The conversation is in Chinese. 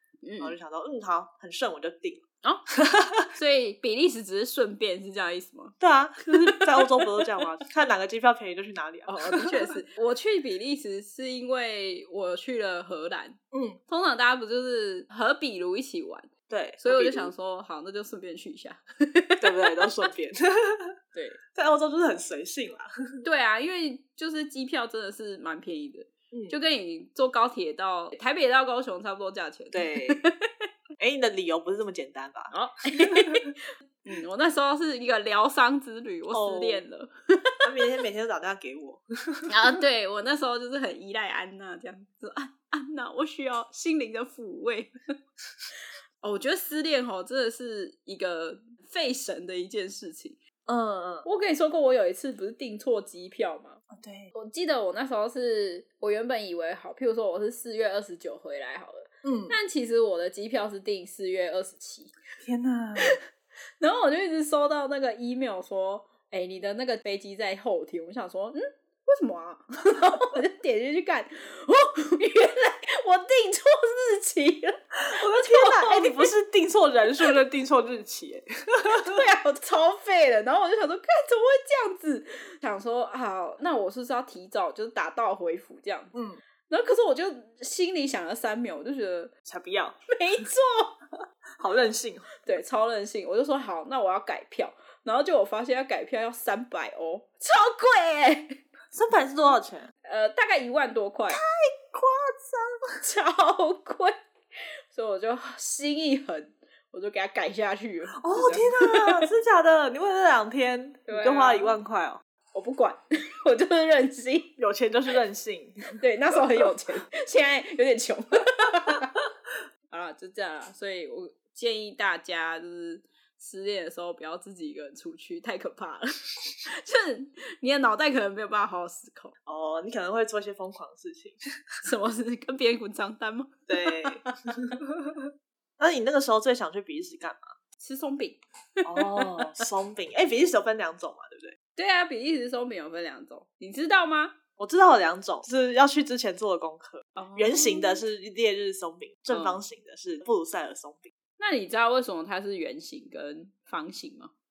然后就嗯，想到嗯好，很顺我就定了。所以比利时只是顺便，是这样意思吗？对啊， 就是在欧洲不都这样吗？看哪个机票便宜就去哪里啊。哦， 的确是。我去比利时是因为我去了荷兰，嗯，通常大家不就是和比如一起玩，对，所以我就比利时 想，说，好，那就顺便去一下。对不对？都顺便，对， 在欧洲就是很随性啦。 对啊，因为就是机票真的是蛮便宜的，嗯，就跟你坐高铁到台北到高雄差不多价钱。，对。 哎，你的理由不是这么简单吧？哦，嗯，我那时候是一个疗伤之旅，我失哦恋了、 他每天每天都打电话给我，然后对我那时候就是很依赖安娜这样子，安安娜，我需要心灵的抚慰。 哦，我觉得失恋吼真的是一个费神的一件事情。嗯嗯，我跟你说过，我有一次不是订错机票吗？哦对，我记得我那时候是我原本以为好，譬如说我是四月二十九回来好了， 嗯，但其实我的机票是订四月二十七，天 哪，然后我就一直收到那个 email 说，哎、你的那个飞机在后天，我想说，嗯，为什么啊？ 然后我就点进去看，哦，原来我订错日期了，我的天 哪！哎、你不是订错人数，就是订错日期、哎对啊，我超废了。然后我就想说，看怎么会这样子？想说，好，那我是不是要提早就是打道回府这样子？嗯，然后可是我就心里想了三秒，我就觉得才不要，没错， 好任性哦。对，超任性。我就说好，那我要改票。然后就我发现要改票要三百欧，超贵哎、三百是多少钱？呃，大概一万多块，太夸张，超贵。所以我就心一横，我就给它改下去了。哦就这样天哪，真假的？你为了这两天，对啊你就花了一万块哦。我不管， 我就是任性。有钱就是任性，对，那时候很有钱，现在有点穷。 好了，就这样啦。所以我建议大家就是失恋的时候不要自己一个人出去，太可怕了。 就是你的脑袋可能没有办法好好思考，哦，你可能会做一些疯狂的事情。什么是跟别人滚账单吗？对， 那你那个时候最想去比利时干嘛？吃松饼。哦，松饼。哎、比利时有分两种嘛，对不对？对啊，比利时松饼有分两种，你知道吗？我知道有两种，是要去之前做的功课。哦圆形的，是烈日松饼，正方形的是布鲁塞尔松饼，那你知道为什么它是圆形跟方形 吗？